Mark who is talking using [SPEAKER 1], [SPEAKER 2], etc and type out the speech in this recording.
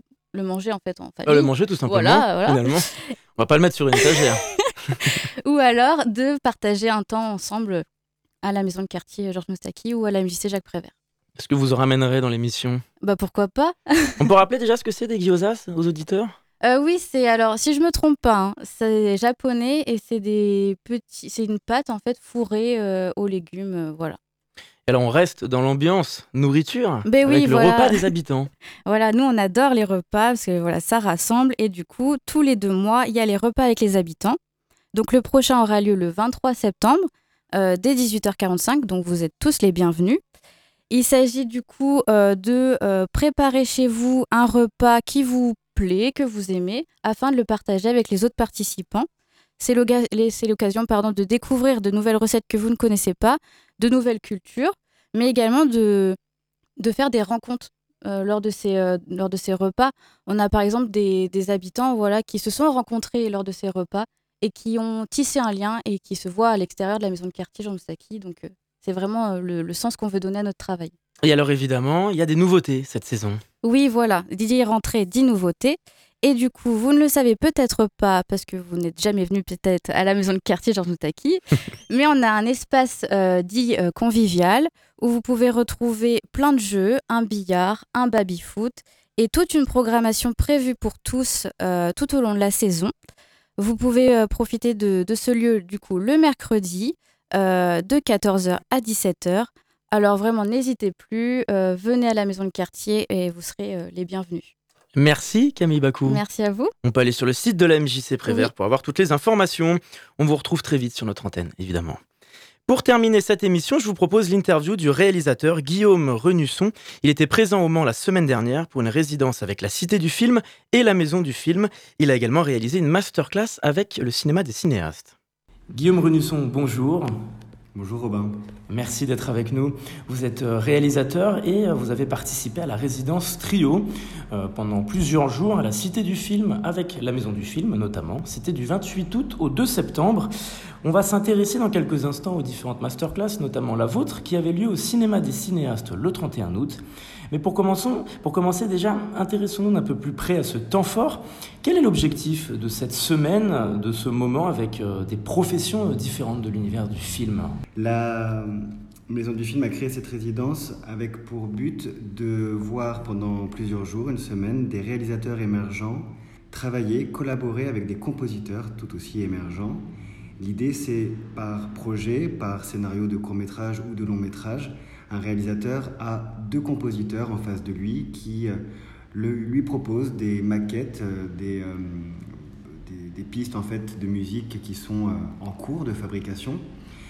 [SPEAKER 1] le, manger en fait en famille.
[SPEAKER 2] le manger tout simplement. Voilà, Finalement, on va pas le mettre sur une étagère.
[SPEAKER 1] ou alors de partager un temps ensemble à la maison de quartier Georges Moustaki ou à la MJC Jacques Prévert.
[SPEAKER 2] Est-ce que vous en ramènerez dans l'émission?
[SPEAKER 1] Bah pourquoi pas
[SPEAKER 2] On peut rappeler déjà ce que c'est des gyozas aux auditeurs?
[SPEAKER 1] Euh, oui, c'est alors si je me trompe pas, hein, c'est japonais et c'est des petits, c'est une pâte en fait fourrée euh, aux légumes, euh, voilà.
[SPEAKER 2] Alors on reste dans l'ambiance nourriture
[SPEAKER 1] ben
[SPEAKER 2] avec
[SPEAKER 1] le
[SPEAKER 2] repas des habitants.
[SPEAKER 1] voilà, nous on adore les repas parce que voilà ça rassemble et du coup tous les deux mois il y a les repas avec les habitants. Donc le prochain aura lieu le 23 septembre dès 18h45, donc vous êtes tous les bienvenus. Il s'agit du coup de préparer chez vous un repas qui vous plaît, que vous aimez, afin de le partager avec les autres participants. C'est l'occasion de découvrir de nouvelles recettes que vous ne connaissez pas, de nouvelles cultures, mais également de, de faire des rencontres euh, lors, de ces, euh, lors de ces repas. On a par exemple des, des, habitants voilà, qui se sont rencontrés lors de ces repas et qui ont tissé un lien et qui se voient à l'extérieur de la maison de quartier Jean Moussaki. Donc euh, c'est vraiment le sens qu'on veut donner à notre travail.
[SPEAKER 2] Et alors évidemment, il y a des nouveautés cette saison.
[SPEAKER 1] Oui, voilà, Didier est rentré 10 nouveautés. Et du coup, vous ne le savez peut-être pas parce que vous n'êtes jamais venu peut-être à la maison de quartier Georges Moutaki, mais on a un espace euh, dit euh, convivial où vous pouvez retrouver plein de jeux, un billard, un baby-foot et toute une programmation prévue pour tous euh, tout au long de la saison. Vous pouvez profiter de, de, ce lieu du coup le mercredi de 14h à 17h alors vraiment, n'hésitez plus, euh, venez à la maison de quartier et vous serez euh, les bienvenus.
[SPEAKER 2] Merci Camille Bakou.
[SPEAKER 1] Merci à vous.
[SPEAKER 2] On peut aller sur le site de la MJC Prévert pour avoir toutes les informations. On vous retrouve très vite sur notre antenne, évidemment. Pour terminer cette émission, je vous propose l'interview du réalisateur Guillaume Renusson. Il était présent au Mans la semaine dernière pour une résidence avec la Cité du Film et la Maison du Film. Il a également réalisé une masterclass avec le cinéma des cinéastes. Guillaume Renusson, bonjour.
[SPEAKER 3] Bonjour Robin.
[SPEAKER 2] Merci d'être avec nous. Vous êtes euh, réalisateur et euh, vous avez participé à la résidence Trio euh, pendant plusieurs jours à la Cité du Film avec la Maison du Film notamment. C'était du 28 août au 2 septembre. On va s'intéresser dans quelques instants aux différentes masterclass, notamment la vôtre qui avait lieu au Cinéma des cinéastes le 31 août. Mais pour, commencer déjà, intéressons-nous un peu plus près à ce temps fort. Quel est l'objectif de cette semaine, de ce moment avec euh, des professions euh, différentes de l'univers du film?
[SPEAKER 3] La Maison du Film a créé cette résidence avec pour but de voir pendant plusieurs jours, une semaine, des réalisateurs émergents travailler, collaborer avec des compositeurs tout aussi émergents. L'idée, c'est par projet, par scénario de court métrage ou de long métrage, un réalisateur a deux compositeurs en face de lui qui euh, lui proposent des maquettes, euh, euh, des, des, pistes en fait de musique qui sont en cours de fabrication.